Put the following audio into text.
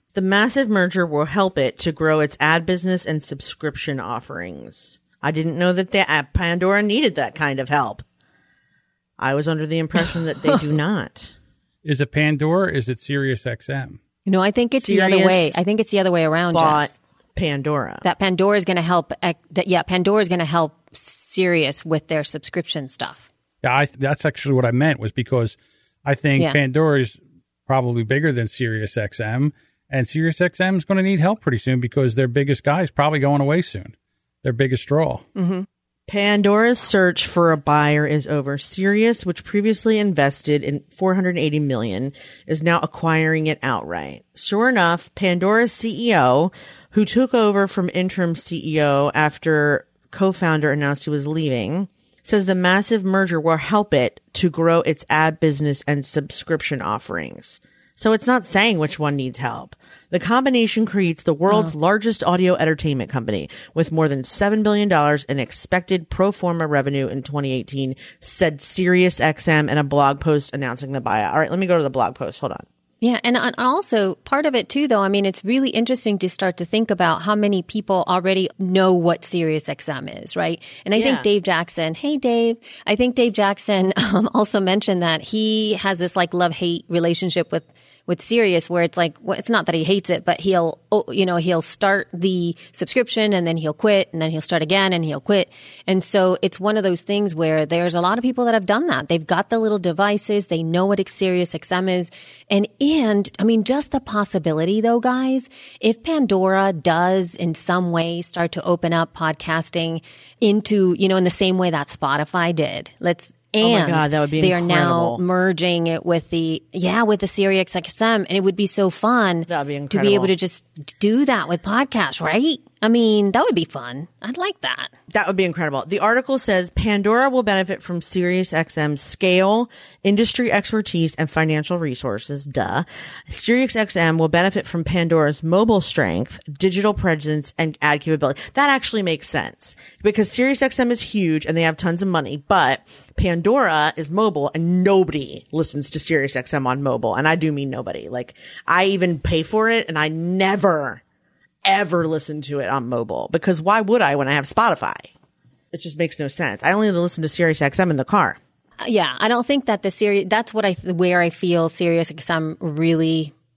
The massive merger will help it to grow its ad business and subscription offerings. I didn't know that the app Pandora needed that kind of help. I was under the impression that they do not. Is it Pandora? Or is it Sirius XM? No, I think it's the other way. I think it's the other way around. Bought Jess. Pandora. That Pandora is going to help. Eh, that yeah, Pandora is going to help Sirius with their subscription stuff. Yeah, I, that's actually what I meant was because I think Yeah. Pandora is probably bigger than Sirius XM, and Sirius XM is going to need help pretty soon because their biggest guy is probably going away soon. Their biggest straw. Mm-hmm. Pandora's search for a buyer is over. Sirius, which previously invested in 480 million, is now acquiring it outright. Sure enough, Pandora's CEO, who took over from interim CEO after co-founder announced he was leaving, says the massive merger will help it to grow its ad business and subscription offerings. So it's not saying which one needs help. The combination creates the world's largest audio entertainment company with more than $7 billion in expected pro forma revenue in 2018, said Sirius XM in a blog post announcing the buyout. All right, let me go to the blog post. Hold on. Yeah, and, and also part of it too, though. I mean, it's really interesting to start to think about how many people already know what Sirius XM is, right? And I Yeah. think Dave Jackson. Hey, Dave. I think Dave Jackson um, also mentioned that he has this like love hate relationship with with Sirius, where it's like well, it's not that he hates it, but he'll oh, you know he'll start the subscription and then he'll quit and then he'll start again and he'll quit. And so it's one of those things where there's a lot of people that have done that. They've got the little devices, they know what Sirius XM is, and and I mean just the possibility though, guys, if Pandora does in some way start to open up podcasting into you know in the same way that Spotify did, let's. And Oh my God, that would be they are now merging it with the yeah with the Sirius XM, and it would be so fun be to be able to just do that with podcasts, right? I mean, that would be fun. I'd like that. That would be incredible. The article says Pandora will benefit from SiriusXM's scale, industry expertise, and financial resources. Duh. SiriusXM will benefit from Pandora's mobile strength, digital presence, and ad capability. That actually makes sense because SiriusXM is huge and they have tons of money, but Pandora is mobile and nobody listens to SiriusXM on mobile. And I do mean nobody. Like I even pay for it and I never ever listen to it on mobile because why would I when I have Spotify? It just makes no sense. I only listen to Sirius XM in the car. Uh, Yeah, I don't think that the Sirius. That's what I where I feel XM really